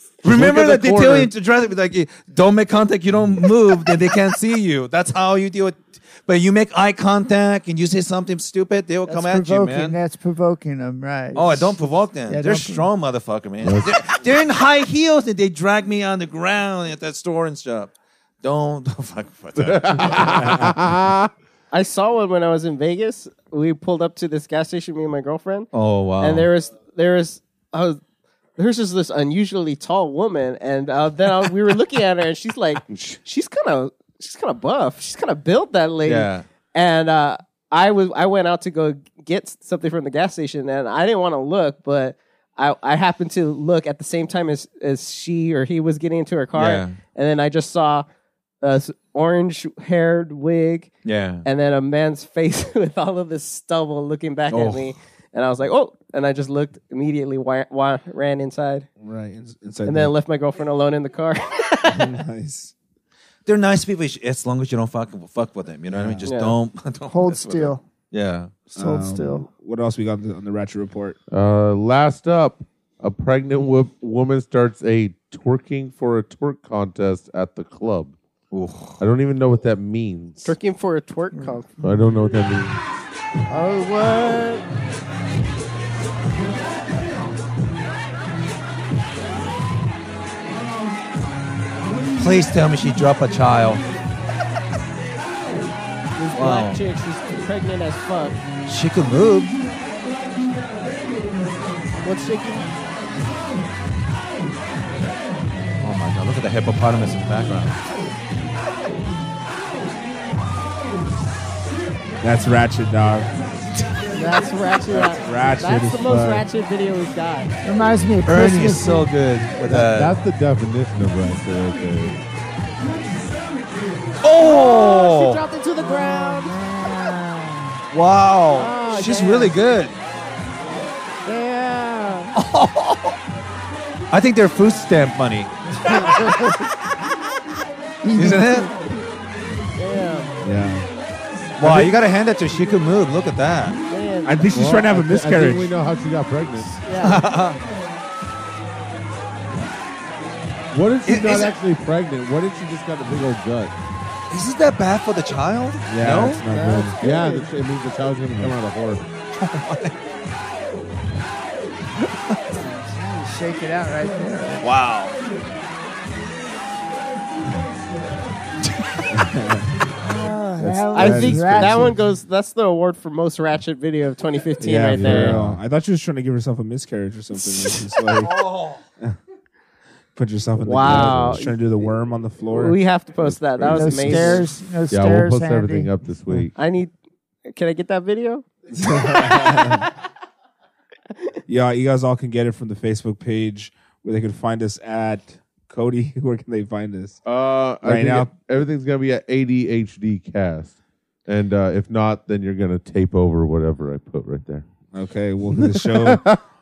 Remember Look that at they the tell corner. you in Jurassic Park, like, don't make contact, you don't move, then they can't see you. That's how you deal with. But you make eye contact and you say something stupid, they will That's come at you, provoking. man. That's provoking them, right? Oh, I don't provoke them. Yeah, they're don't- strong, motherfucker, man. they're, they're in high heels and they drag me on the ground at that store and stuff. Don't, don't fuck with that. I saw one when I was in Vegas. We pulled up to this gas station, me and my girlfriend, oh wow! and there was there was I was. There's just this unusually tall woman, and uh, then I, we were looking at her, and she's like, she's kind of, she's kind of buff, she's kind of built that lady. Yeah. And uh, I was, I went out to go get something from the gas station, and I didn't want to look, but I, I happened to look at the same time as as she or he was getting into her car, Yeah. and then I just saw a orange haired wig, yeah. and then a man's face with all of this stubble looking back Oh. at me. And I was like, oh, and I just looked immediately, wa- wa- ran inside, Right. ins- Inside and then left my girlfriend alone in the car. then nice. They're nice people you sh- as long as you don't fuck fuck with them. You know what I mean? Just Yeah. don't, don't Hold mess with them. still. Yeah. Just hold Um, Oh. still. What else we got on the, on the Ratchet Report? Uh, last up, a pregnant wo- woman starts a twerking for a twerk contest at the club. I don't even know what that means. Twerking for a twerk comp. I don't know what that means. Oh, what? Please tell me she dropped a child. This Wow. black chick, she's pregnant as fuck. She could move. What's shaking? Oh my god! Look at the hippopotamus in the background. That's Ratchet, dog. That's ratchet. That's, ratchet as That's the most fuck. ratchet video we've got. Reminds me of Ernie Christmas. is so good with that. That's the definition of wrestling. Okay. She oh dropped it to the ground. wow! Oh, She's damn. really good. Yeah. I think they're food stamp money. Isn't it? Damn. Yeah. Wow, you gotta hand that to her. She could move. Look at that. Man. I think she's trying to have a I miscarriage. think we know how she got pregnant. yeah. What if she's Is- not is it- actually pregnant? What if she just got a big old gut? Isn't that bad for the child? yeah, no? it's not good. Yeah, that- it means the child's gonna come out a whore. Shake it out right there. Wow. Oh, That I was think ratchet. that one goes. That's the award for most ratchet video of 2015, Yeah, right for there. real. I thought she was trying to give herself a miscarriage or something. It's just like, put yourself in the Wow. ground. She's trying to do the worm on the floor. We have to post that. That was No amazing. stairs. No Yeah, stairs. we'll post handy. everything up this week. I need. Can I get that video? yeah, you guys all can get it from the Facebook page where they can find us at Cody. Where can they find us? Uh, I Right think now- everything's gonna be at ADHD cast, and uh, if not, then you're gonna tape over whatever I put right there. Okay, welcome to the show. All